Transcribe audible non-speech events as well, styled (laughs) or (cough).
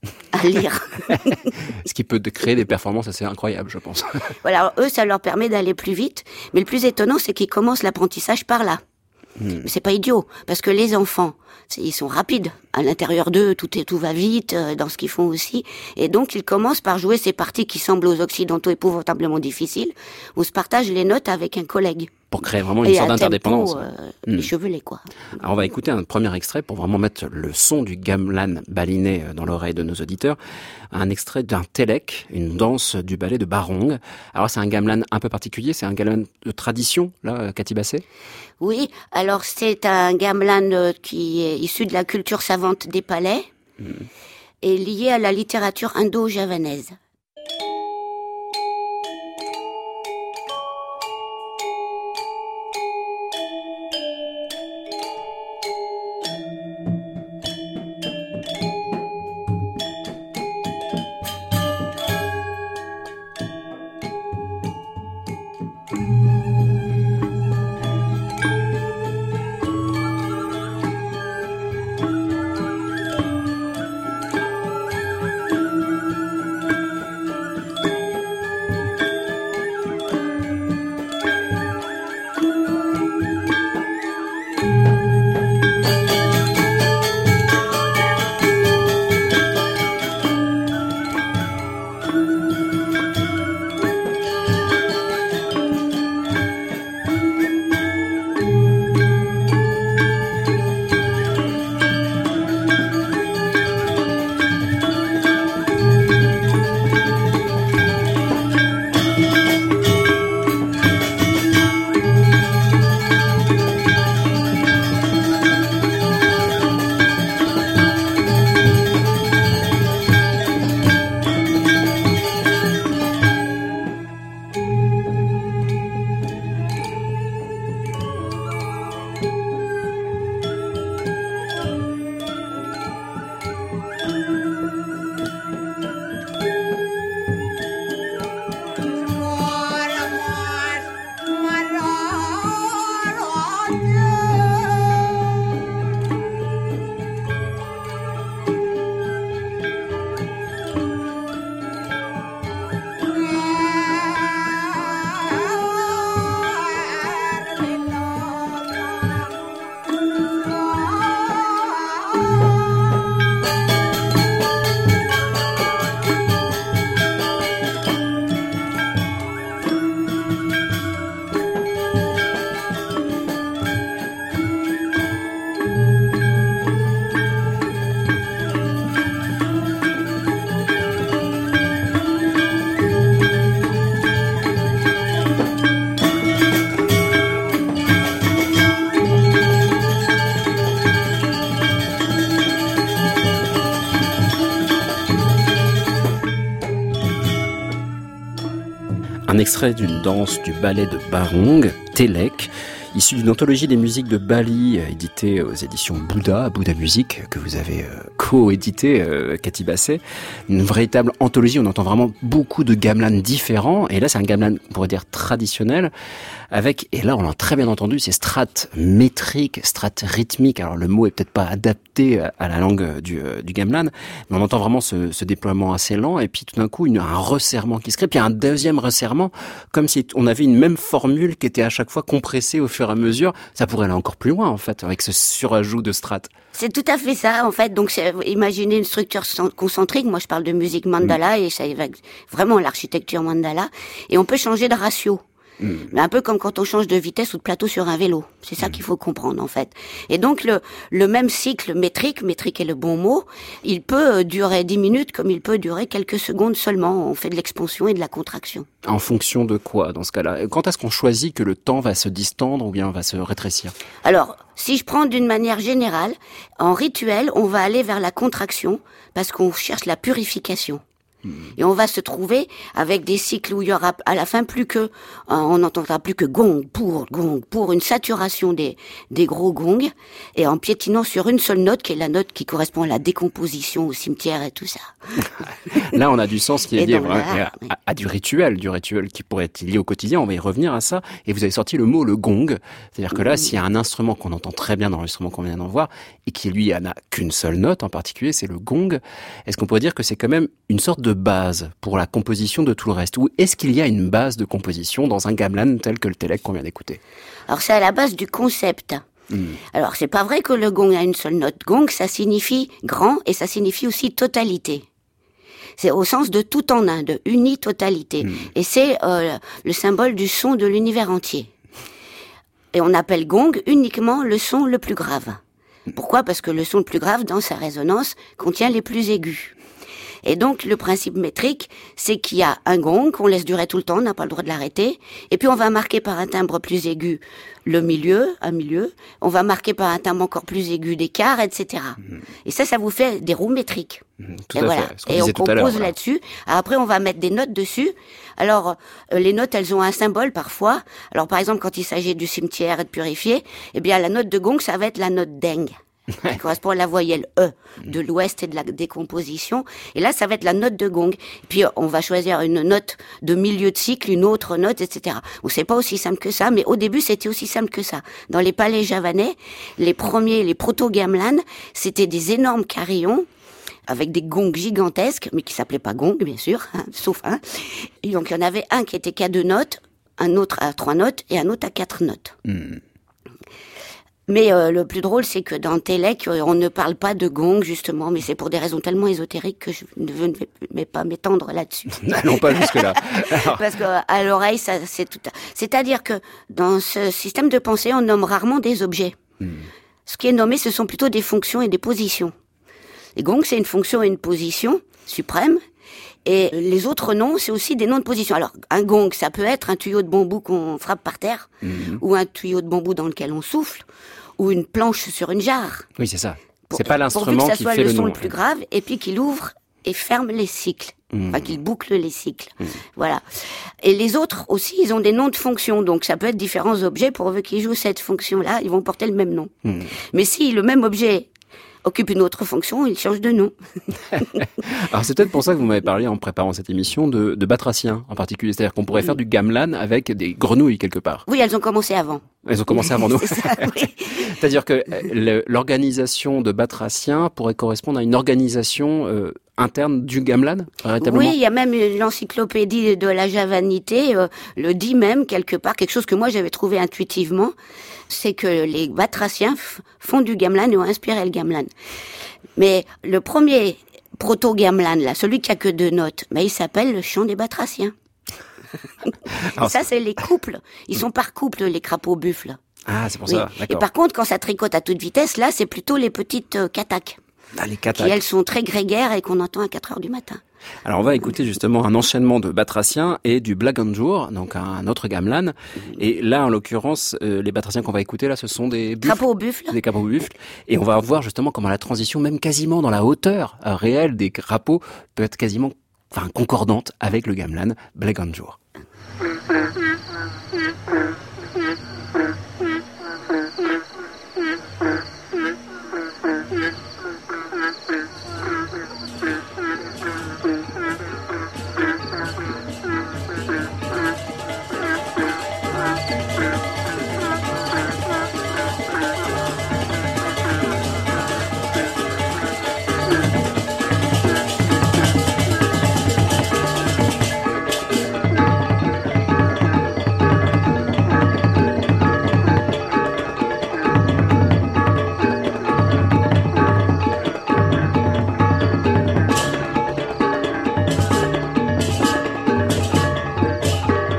à lire. (laughs) Ce qui peut créer des performances assez incroyables, je pense. (laughs) voilà, alors, eux, ça leur permet d'aller plus vite. Mais le plus étonnant, c'est qu'ils commencent l'apprentissage par là. Mais c'est pas idiot, parce que les enfants, ils sont rapides. À l'intérieur d'eux, tout est tout va vite euh, dans ce qu'ils font aussi, et donc ils commencent par jouer ces parties qui semblent aux occidentaux épouvantablement difficiles. On se partage les notes avec un collègue. Pour créer vraiment une et sorte d'interdépendance. euh, échevelé, quoi. Alors on va écouter un premier extrait pour vraiment mettre le son du gamelan baliné euh, dans l'oreille de nos auditeurs. Un extrait d'un telek, une danse du ballet de Barong. Alors c'est un gamelan un peu particulier, c'est un gamelan de tradition, là, euh, Cathy Basset Oui, alors c'est un gamelan euh, qui est issu de la culture savante des palais et lié à la littérature indo-javanaise. D'une danse du ballet de Barong, Telek, issu d'une anthologie des musiques de Bali, euh, éditée aux éditions Bouddha, Bouddha Musique, que vous avez euh, co-édité, euh, Cathy Basset. Une véritable anthologie, on entend vraiment beaucoup de gamelans différents, et là c'est un gamelan, on pourrait dire, traditionnel, avec, et là on l'a très bien entendu, ces strates métriques, strates rythmiques, alors le mot est peut-être pas adapté à la langue du, du gamelan, mais on entend vraiment ce, ce déploiement assez lent, et puis tout d'un coup une, un resserrement qui se crée, puis un deuxième resserrement, comme si on avait une même formule qui était à chaque fois compressée au fur et à mesure. Ça pourrait aller encore plus loin en fait, avec ce surajout de strates. C'est tout à fait ça en fait. Donc imaginez une structure concentrique. Moi je parle de musique mandala et ça évoque vraiment l'architecture mandala. Et on peut changer de ratio. Mm. Mais un peu comme quand on change de vitesse ou de plateau sur un vélo. C'est ça mm. qu'il faut comprendre en fait. Et donc le, le même cycle métrique, métrique est le bon mot, il peut euh, durer 10 minutes comme il peut durer quelques secondes seulement. On fait de l'expansion et de la contraction. En fonction de quoi dans ce cas-là? Quand est-ce qu'on choisit que le temps va se distendre ou bien va se rétrécir? Alors, si je prends d'une manière générale, en rituel, on va aller vers la contraction parce qu'on cherche la purification. Et on va se trouver avec des cycles où il y aura à la fin plus que, euh, on n'entendra plus que gong pour gong pour une saturation des, des gros gongs et en piétinant sur une seule note qui est la note qui correspond à la décomposition au cimetière et tout ça. (laughs) Là, on a du sens qui est lié à, du rituel, du rituel qui pourrait être lié au quotidien. On va y revenir à ça. Et vous avez sorti le mot le gong. C'est-à-dire que là, s'il y a un instrument qu'on entend très bien dans l'enregistrement qu'on vient d'en voir et qui lui n'a qu'une seule note en particulier, c'est le gong. Est-ce qu'on pourrait dire que c'est quand même une sorte de base pour la composition de tout le reste? Ou est-ce qu'il y a une base de composition dans un gamelan tel que le Telek qu'on vient d'écouter? Alors c'est à la base du concept. Hmm. Alors c'est pas vrai que le gong a une seule note. Gong, ça signifie grand et ça signifie aussi totalité. C'est au sens de tout en un, de uni-totalité. Hmm. Et c'est euh, le symbole du son de l'univers entier. Et on appelle gong uniquement le son le plus grave. Pourquoi? Parce que le son le plus grave, dans sa résonance, contient les plus aigus. Et donc le principe métrique, c'est qu'il y a un gong qu'on laisse durer tout le temps, on n'a pas le droit de l'arrêter. Et puis on va marquer par un timbre plus aigu le milieu, un milieu. On va marquer par un timbre encore plus aigu des quarts, etc. Mhm. Et ça, ça vous fait des roues métriques. Mhm, et voilà. et on compose là-dessus. Après, on va mettre des notes dessus. Alors, euh, les notes, elles ont un symbole parfois. Alors, par exemple, quand il s'agit du cimetière et de purifier, eh bien, la note de gong, ça va être la note dengue qui correspond à la voyelle E de l'ouest et de la décomposition. Et là, ça va être la note de gong. Puis on va choisir une note de milieu de cycle, une autre note, etc. Bon, c'est pas aussi simple que ça, mais au début, c'était aussi simple que ça. Dans les palais javanais, les premiers, les proto-gamelans, c'était des énormes carillons avec des gongs gigantesques, mais qui s'appelaient pas gongs, bien sûr, hein, sauf un. Et donc il y en avait un qui était qu'à deux notes, un autre à trois notes et un autre à quatre notes. Hmm. Mais euh, le plus drôle, c'est que dans Telec, euh, on ne parle pas de gong, justement, mais c'est pour des raisons tellement ésotériques que je ne vais pas m'étendre là-dessus. (laughs) non, pas jusque-là. (laughs) Parce que à l'oreille, ça, c'est tout. C'est-à-dire que dans ce système de pensée, on nomme rarement des objets. Hmm. Ce qui est nommé, ce sont plutôt des fonctions et des positions. Les gongs, c'est une fonction et une position suprême. Et les autres noms, c'est aussi des noms de position. Alors, un gong, ça peut être un tuyau de bambou qu'on frappe par terre, hmm. ou un tuyau de bambou dans lequel on souffle, ou une planche sur une jarre. Oui, c'est ça. C'est pas l'instrument qui fait le, son le plus grave, et puis qu'il ouvre et ferme les cycles. Mmh. Enfin, qu'il boucle les cycles. Mmh. Voilà. Et les autres aussi, ils ont des noms de fonctions. Donc, ça peut être différents objets pour qu'ils jouent cette fonction-là. Ils vont porter le même nom. Mmh. Mais si le même objet occupe une autre fonction, il change de nom. (laughs) Alors c'est peut-être pour ça que vous m'avez parlé en préparant cette émission de, de batraciens en particulier. C'est-à-dire qu'on pourrait faire du gamelan avec des grenouilles quelque part. Oui, elles ont commencé avant. Elles ont commencé avant nous. (laughs) (laughs) C'est-à-dire que euh, l'organisation de batraciens pourrait correspondre à une organisation euh, interne du gamelan Oui, il y a même l'encyclopédie de la javanité euh, le dit même quelque part, quelque chose que moi j'avais trouvé intuitivement, c'est que les batraciens font du gamelan et ont inspiré le gamelan. Mais le premier proto-gamelan, là, celui qui a que deux notes, mais il s'appelle le chant des batraciens. (laughs) ça, c'est les couples. Ils sont par couple, les crapauds buffles. Ah, c'est pour ça. Et par contre, quand ça tricote à toute vitesse, là, c'est plutôt les petites euh, cataques. Ah, les Qui, elles, sont très grégaires et qu'on entend à 4 heures du matin. Alors on va écouter justement un enchaînement de batraciens et du Blaganjour, donc un autre gamelan. Et là, en l'occurrence, euh, les batraciens qu'on va écouter là, ce sont des buffles, crapauds buffles. des crapauds buffles. Et on va voir justement comment la transition, même quasiment dans la hauteur réelle des crapauds, peut être quasiment, enfin concordante avec le gamelan Blaganjour. Mm-hmm.